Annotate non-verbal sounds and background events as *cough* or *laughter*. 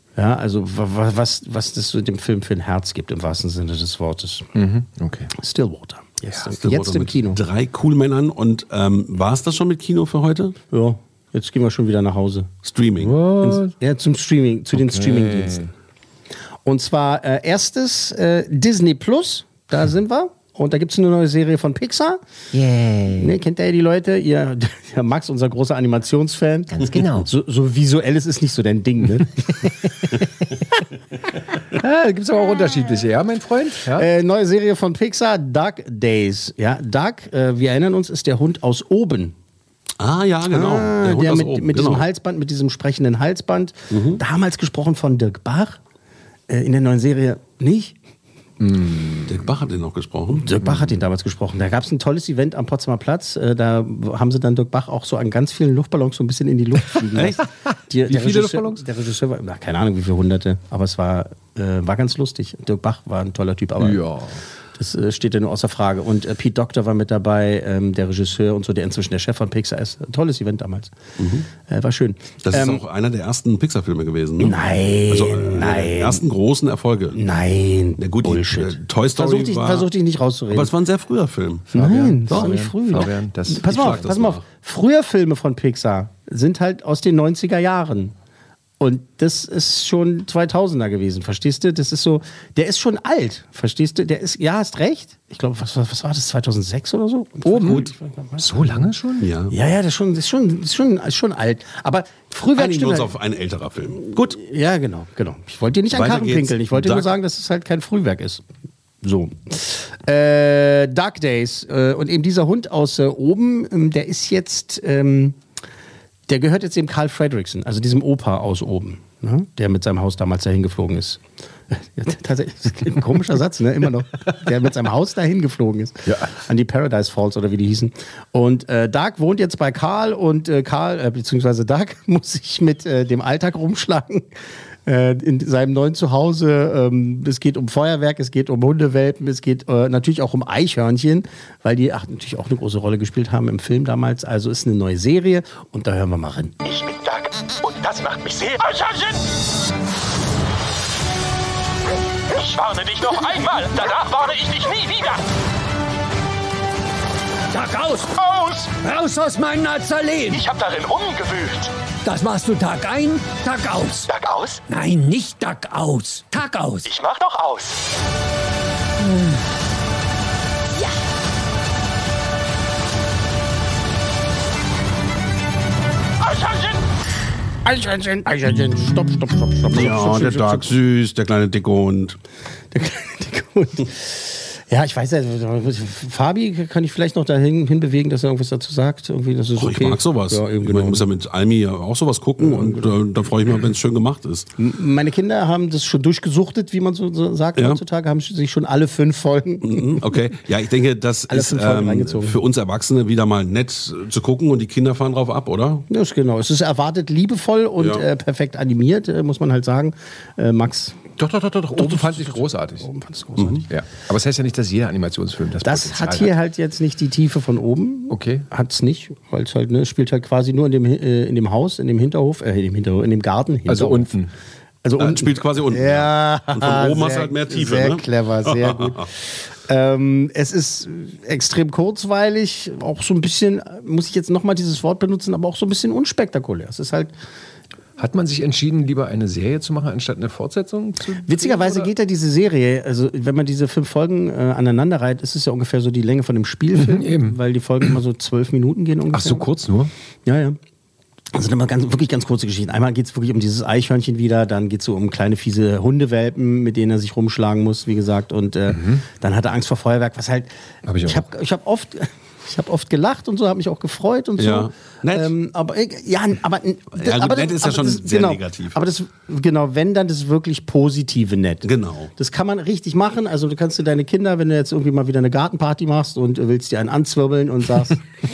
Ja, also wa- wa- was, was das so dem Film für ein Herz gibt, im wahrsten Sinne des Wortes. Mhm. Okay. Stillwater. Jetzt, Erste jetzt Worte im mit Kino. Drei cool Männern und ähm, war es das schon mit Kino für heute? Ja, jetzt gehen wir schon wieder nach Hause. Streaming. Ja, zum Streaming, zu den Streamingdiensten. Und zwar äh, erstes äh, Disney Plus, Hm. da sind wir. Und da gibt es eine neue Serie von Pixar. Yay. Ne, kennt ihr die Leute? Ihr, *laughs* ja, Max, unser großer Animationsfan. Ganz genau. So, so visuelles ist nicht so dein Ding, *laughs* ne? Ah, da gibt es aber auch unterschiedliche, ja, mein Freund? Ja? Äh, neue Serie von Pixar, Dark Days. Ja, Dark, äh, wir erinnern uns, ist der Hund aus oben. Ah ja, genau. Ah, Hund der aus mit, oben, mit genau. Mhm. diesem Halsband, mit diesem sprechenden Halsband. Damals gesprochen von Dirk Bach. Äh, in der neuen Serie nicht. Dirk Bach hat den noch gesprochen. Dirk Bach hat ihn damals gesprochen. Da gab es ein tolles Event am Potsdamer Platz. Äh, Da haben sie dann Dirk Bach auch so an ganz vielen Luftballons so ein bisschen in die Luft fliegen lassen. *laughs* Die, Wie viele Regisseur, Luftballons? Der Regisseur war, na, keine Ahnung, wie viele hunderte, aber es war, äh, war ganz lustig. Dirk Bach war ein toller Typ, aber Ja. das äh, steht ja nur außer Frage. Und äh, Pete Doctor war mit dabei, ähm, der Regisseur und so, der inzwischen der Chef von Pixar ist. Ein tolles Event damals. Äh, war schön. Mhm. Das ist auch einer der ersten Pixar-Filme gewesen. Ne? Nein, Also, äh, nein. Der ersten großen Erfolge. Nein, Na gut, die, Bullshit. äh, Toy Story versuch, dich, war- versuch dich nicht rauszureden. Aber es war ein sehr früher Film. Nein, das Fabian, war nicht früh. Fabian, das- pass ich mal schlag auf, das pass mal auf. nach. Früher Filme von Pixar sind halt aus den 90er Jahren. Und das ist schon 2000er gewesen, verstehst du? Das ist so, der ist schon alt, verstehst du? Der ist, ja, hast recht. Ich glaube, was, was war das, 2006 oder so? Oben. So lange schon? Ja. Ja, ja, das ist schon, das ist schon, das ist schon, ist schon alt. Aber Frühwerk Einigen wir stimmt uns halt. auf ein älterer Film. Gut. Ja, genau, genau. Ich wollte dir nicht an Weiter Karren geht's. pinkeln. Ich wollte dir nur Dark- sagen, dass es halt kein Frühwerk ist. So. Äh, Dark Days. Äh, und eben dieser Hund aus äh, oben, ähm, der ist jetzt, ähm, der gehört jetzt dem Carl Fredrickson, also diesem Opa aus oben, ne? der mit seinem Haus damals dahin geflogen ist. *laughs* Ja, Tatsächlich, das ist ein komischer Satz, ne? Immer noch. Der mit seinem Haus dahin geflogen ist. Ja. An die Paradise Falls oder wie die hießen. Und äh, Dark wohnt jetzt bei Karl und äh, Karl, äh, beziehungsweise Dark, *laughs* muss sich mit äh, dem Alltag rumschlagen. Äh, in seinem neuen Zuhause. Ähm, es geht um Feuerwerk, es geht um Hundewelpen, es geht äh, natürlich auch um Eichhörnchen, weil die ach, natürlich auch eine große Rolle gespielt haben im Film damals. Also ist eine neue Serie und da hören wir mal rein. Ich bin Doug und das macht mich sehr eichhörnchen. Ich warne dich noch einmal, danach warne ich dich nie wieder. Tag aus! Aus! Raus aus meinen Azaleen! Ich hab darin rumgewühlt. Das machst du Tag ein, Tag aus! Doug aus? Nein, nicht Tag aus! Tag aus! Ich mach doch aus. Ja. Eichhörnchen! Eichhörnchen, Eichhörnchen, stopp, stopp, stopp, stopp. stopp, Ja, stopp, der stopp, stopp, Dark, süß, der kleine dicke Hund. Der kleine dicke Hund. Ja, ich weiß ja, Fabi kann ich vielleicht noch dahin hinbewegen, dass er irgendwas dazu sagt. Irgendwie, das ist Oh, okay. Ich mag sowas. Ja, eben ich meine, ich genau. muss ja mit Almi ja auch sowas gucken und äh, da freue ich mich, wenn es schön gemacht ist. Meine Kinder haben das schon durchgesuchtet, wie man so so sagt Ja. heutzutage, haben sich schon alle fünf Folgen. Mhm, Okay, ja, ich denke, das Alle ist fünf Folgen ähm, reingezogen. für uns Erwachsene wieder mal nett äh, zu gucken und die Kinder fahren drauf ab, oder? Das ist genau. Es ist erwartet liebevoll und Ja. äh, perfekt animiert, äh, muss man halt sagen. Äh, Max, Doch, doch, doch, doch, doch. Oben fand ich großartig. Oben fand ich Mhm. großartig. Ja. Aber es heißt ja nicht, dass jeder Animationsfilm das das Potenzial hat hier halt jetzt nicht die Tiefe von oben. Okay. Hat's nicht, weil es halt, ne, es spielt halt quasi nur in dem, äh, in dem Haus, in dem Hinterhof, äh, in dem Hinterhof, in dem Garten. Also Hinterhof. unten. Also Äh, unten. spielt quasi unten. Ja. Und von oben sehr, hast du halt mehr Tiefe. Sehr ne? clever, sehr *laughs* gut. ähm, es ist extrem kurzweilig, auch so ein bisschen, muss ich jetzt nochmal dieses Wort benutzen, aber auch so ein bisschen unspektakulär. Es ist halt, Hat man sich entschieden, lieber eine Serie zu machen, anstatt eine Fortsetzung zu witzigerweise geht ja diese Serie, also wenn man diese fünf Folgen äh, aneinander reiht, ist es ja ungefähr so die Mhm, Länge von dem Spielfilm, eben. um weil die Folgen immer so zwölf Minuten gehen ungefähr. Ach, so kurz nur? Ja, ja. Das sind immer ganz, wirklich ganz kurze Geschichten. Einmal geht es wirklich um dieses Eichhörnchen wieder, dann geht es so um kleine fiese Hundewelpen, mit denen er sich rumschlagen muss, wie gesagt. Und äh, Mhm. dann hat er Angst vor Feuerwerk, was halt. Hab ich auch. ich habe ich hab oft. *laughs* Ich habe oft gelacht und so, habe mich auch gefreut und Ja. so. Ähm, aber äh, ja, aber, äh, Ja, gut, aber nett ist ja schon sehr genau, negativ. Aber das genau, wenn dann das wirklich positive nett. Genau. Das kann man richtig machen. Also du kannst dir deine Kinder, wenn du jetzt irgendwie mal wieder eine Gartenparty machst und äh, willst dir einen anzwirbeln und sagst,